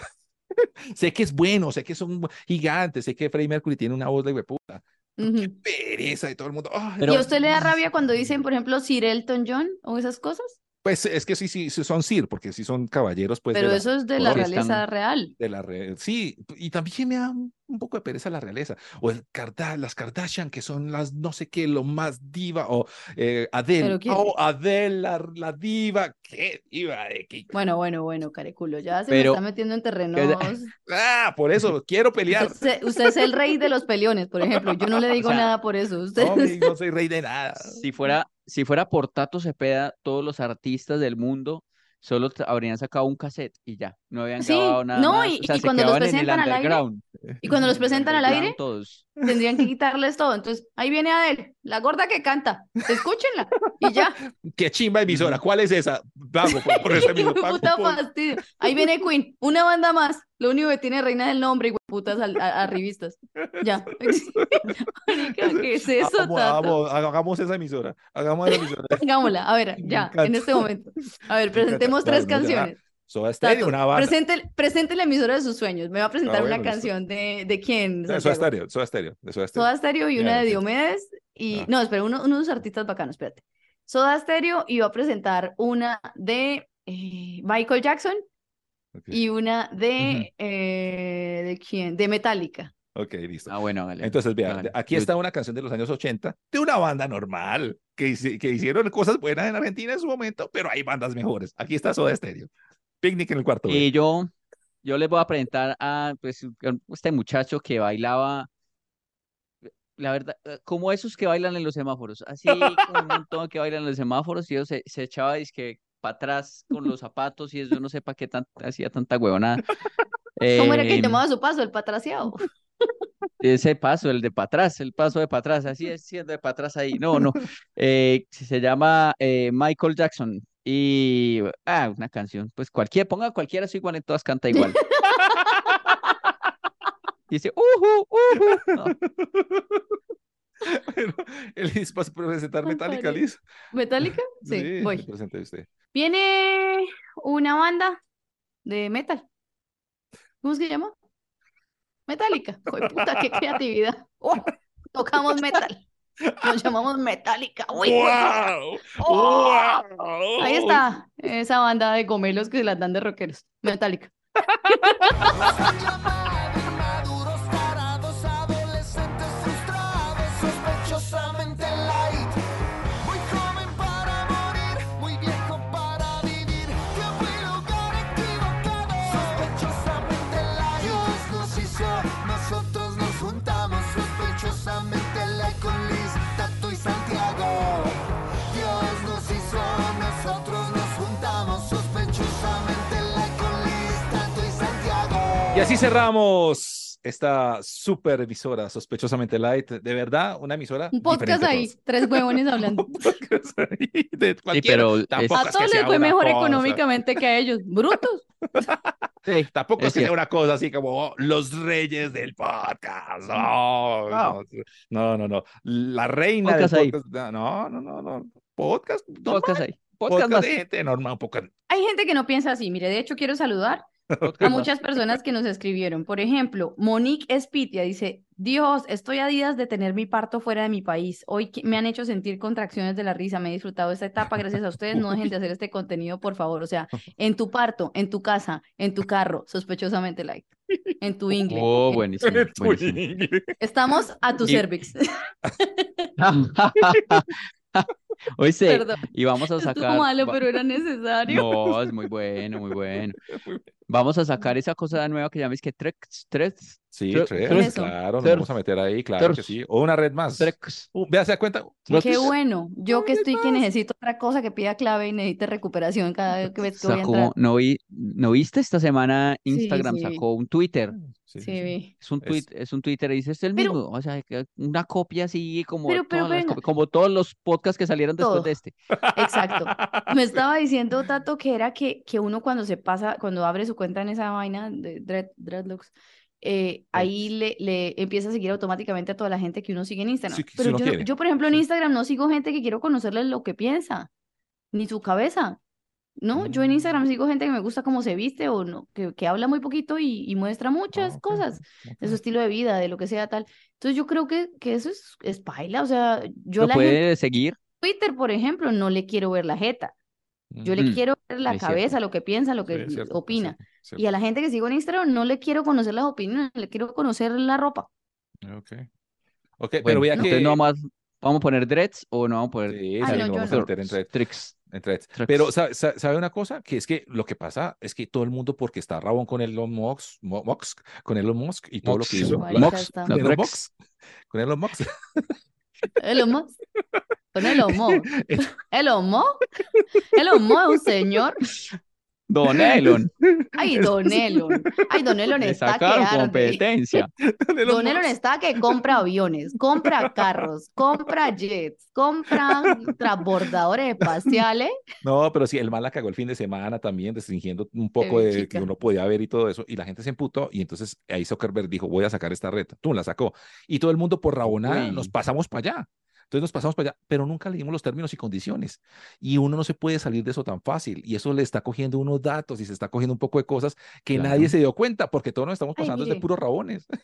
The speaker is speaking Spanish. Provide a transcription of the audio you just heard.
sé que es bueno, sé que son gigantes, sé que Freddie Mercury tiene una voz de hueputa. Ujú. Pereza de todo el mundo. ah, ¿Y Pero- a usted le da rabia cuando dicen, por ejemplo, Sir Elton John o esas cosas? Pues es que sí, sí, sí son Sir, porque sí son caballeros, pues. de Pero la- eso es de la colores. realeza Están- real. de la re- Sí, y también me da un un poco de pereza la realeza. O el Karda- las Kardashian, que son las no sé qué, lo más diva. O eh, Adele. Pero ¿quién- Oh, Adele, la, la diva. ¿Qué diva de qué? Bueno, bueno, bueno, careculo, ya se me Pero- está metiendo en terrenos. Ah, por eso quiero pelear. Usted, se- usted es el rey de los peleones, por ejemplo. Yo no le digo sea, nada por eso. Usted, No, mi- no soy rey de nada. Si fuera, si fuera por Tato Cepeda, todos los artistas del mundo solo t- habrían sacado un cassette y ya, no habían Sí, grabado nada no, más. y- o sea, y se cuando los quedaban en el presentan al aire, underground. y cuando los en el presentan al aire, underground todos. tendrían que quitarles todo. Entonces, ahí viene Adel, la gorda que canta. Escúchenla. Y ya. Qué chimba emisora. ¿Cuál es esa? Pago por, por esa emisora. pago Puta por- fastidio. Ahí viene Queen, una banda más. Lo único que tiene Reina del Nombre y putas al- a, a revistas. Ya. Marica, ¿qué es eso, Hagamos, Tato? hagamos- hagamos esa emisora. Hagamos esa emisora. Pongámosla, a ver, Me ya, en encanta. este momento. A Me ver, encanta. presentemos Dale, tres no, ya. canciones. Soda Stereo, Tato, una banda. Ah, Presente, presente la emisora de sus sueños. Me va a presentar una bueno, listo. canción de, de quién, Eh, Soda Santiago? Stereo, Soda Stereo, de Soda Stereo. Soda Stereo y Ya, una de perfecto. Diomedes. Y Ah. no, espera, uno, unos artistas bacanos, espérate. Soda Stereo y va a presentar una de eh, Michael Jackson Ok, y una de eh, ¿de quién? De Metallica. ok, listo. Ah, bueno, hágale. Entonces, vea, Hágale. aquí Yo- está una canción de los años 80 de una banda normal que, hici- que hicieron cosas buenas en Argentina en su momento, pero hay bandas mejores. Aquí está Soda Stereo. Picnic en el cuarto. B. Y yo, yo les voy a presentar a pues, a este muchacho que bailaba, la verdad, eh, como esos que bailan en los semáforos, así como un montón que bailan en los semáforos y ellos se, se echaba dizque para atrás con los zapatos y eso, yo no sé para qué tan- hacía tanta huevonada. ¿Cómo era que Eh, Em, llamaba su paso? El patraciado. ese paso, el de para atrás, el paso de para atrás, así es, siendo de para atrás ahí. No, no. Eh, se se llama eh, Michael Jackson. Y, ah, una canción. Pues cualquiera, ponga cualquiera, es igual, en todas canta igual. Y dice, uhu, uhu. No, Bueno, Elis, ¿vas a presentar Ay, Metallica, padre. Liz? ¿Metallica? Sí, voy. presente usted. Viene una banda de metal. ¿Cómo es que se llama? Metallica. Joder, puta, qué creatividad. ¡Oh! Tocamos metal. Nos llamamos Metallica. ¡Uy, jueputa! ¡Wow! ¡Oh! ¡Wow! Ahí está, esa banda de gomelos que se las dan de rockeros. Metallica. Nos han llamado inmaduros, tarados, adolescentes frustrados, sospechosamente light. Muy joven para morir, muy viejo para vivir. Tiempo y lugar equivocado, sospechosamente light. Dios nos hizo, nosotros nos juntamos, sospechosamente light con Liz, Tato y Santiago. Dios nos hizo, nosotros nos juntamos, sospechosamente light con Liz, Tato y Santiago. Y así cerramos esta super emisora, sospechosamente light. De verdad, una emisora. Un podcast diferente a ahí, todos. tres huevones hablando. Un podcast ahí de Sí, cualquiera. pero es- A Tampoco es que todos les sea fue una mejor cosa. económicamente que a ellos. Brutos. sí, Tampoco Es es que sea cierto. una cosa así como oh, los reyes del podcast. No, no, No. no, no. no. La reina Podcast del ahí. podcast. No, no, no, no. Podcast, normal, podcast ahí. podcast, Podcast más. de gente normal, un poco. Hay gente que no piensa así. Mire, de hecho, quiero saludar a podcast más. muchas personas que nos escribieron. Por ejemplo, Monique Espitia dice: Dios, estoy a días de tener mi parto fuera de mi país. Hoy que- me han hecho sentir contracciones de la risa. Me he disfrutado de esta etapa. Gracias a ustedes. No dejen de hacer este contenido, por favor. O sea, en tu parto, en tu casa, en tu carro, sospechosamente like. En tu inglés. Oh, buenísimo. buenísimo. Estamos a tu Y- cervix. Oíste, Perdón. y vamos a Estuvo sacar. malo, va- pero era necesario. No, es muy bueno, muy bueno. Vamos a sacar esa cosa nueva que llames que Trex, Trex, Sí, Tre- tres, tres. claro, nos Tres. vamos a meter ahí, claro que Tres. sí. O una red más. Trex. Uh, vea, se da cuenta. Qué bueno. Yo que estoy que necesito otra cosa que pida clave y necesite recuperación cada vez que, voy a entrar. Sacó, ¿no, vi, ¿no viste esta semana Sí, Instagram sí vi. sacó un Twitter? Sí, sí, Sí, sí. vi. Es un Es- tweet, es un Twitter y dice, es el Pero- mismo, o sea, que una copia así como Pero- pero todas las venga. copi- como todos los podcasts que salieron después Todo. de este. Exacto. Me estaba diciendo Tato que era que, que uno cuando se pasa, cuando abre su cuenta en esa vaina de Dread, Dreadlocks, eh, ahí le, le empieza a seguir automáticamente a toda la gente que uno sigue en Instagram. Sí, que si Pero uno yo, no- quiere. yo, por ejemplo, en Instagram no sigo gente que quiero conocerle lo que piensa, ni su cabeza. No, yo en Mm. Instagram sigo gente que me gusta cómo se viste o no, que, que habla muy poquito y, y muestra muchas Ah, ok, cosas ok. de su estilo de vida, de lo que sea tal. Entonces yo creo que, que eso es, es paila. O sea, yo Lo la gente puede seguir. en Twitter, por ejemplo, no le quiero ver la jeta. Yo le Mm, quiero ver la es cierto. cabeza, lo que piensa, lo Sí, que es cierto, es opina. cierto, es Y a la gente que sigo en Instagram no le quiero conocer las opiniones, le quiero conocer la ropa. Ok. Ok, pero Bueno, vea entonces que. no vamos a, vamos a poner dreads o no vamos a poner Sí, Ah, sí, no, nos yo vamos a no. meter en red. Tricks. en threads. Tracks. Pero ¿sabe, sa- sabe una cosa? Que es que lo que pasa es que todo el mundo, porque está rabón con Elon Musk, Mo- Musk, con Elon Musk y todo lo que Mox, hizo. Marica, la- Mox, está. con no, Elon Drex. Musk, con Elon Musk. El homo. Con el homo. El homo. El homo es un señor. Don Elon, Ay, Don Elon. Ay, Don Elon le está que sacaron arde. competencia. Con Elon Don Elon Musk. está que compra aviones, compra carros, compra jets, compra transbordadores espaciales. No, pero sí, el mal la cagó el fin de semana también, restringiendo un poco vi, de que chica. uno podía ver y todo eso, y la gente se emputó, y entonces ahí Zuckerberg dijo, voy a sacar esta red, tú la sacó, y todo el mundo por rabonada nos Uy. pasamos para allá, entonces nos pasamos para allá, pero nunca leímos los términos y condiciones, y uno no se puede salir de eso tan fácil, y eso le está cogiendo unos datos y se está cogiendo un poco de cosas que nadie Claro. se dio cuenta, porque todos nos estamos Ay, pasando de mire. puros rabones.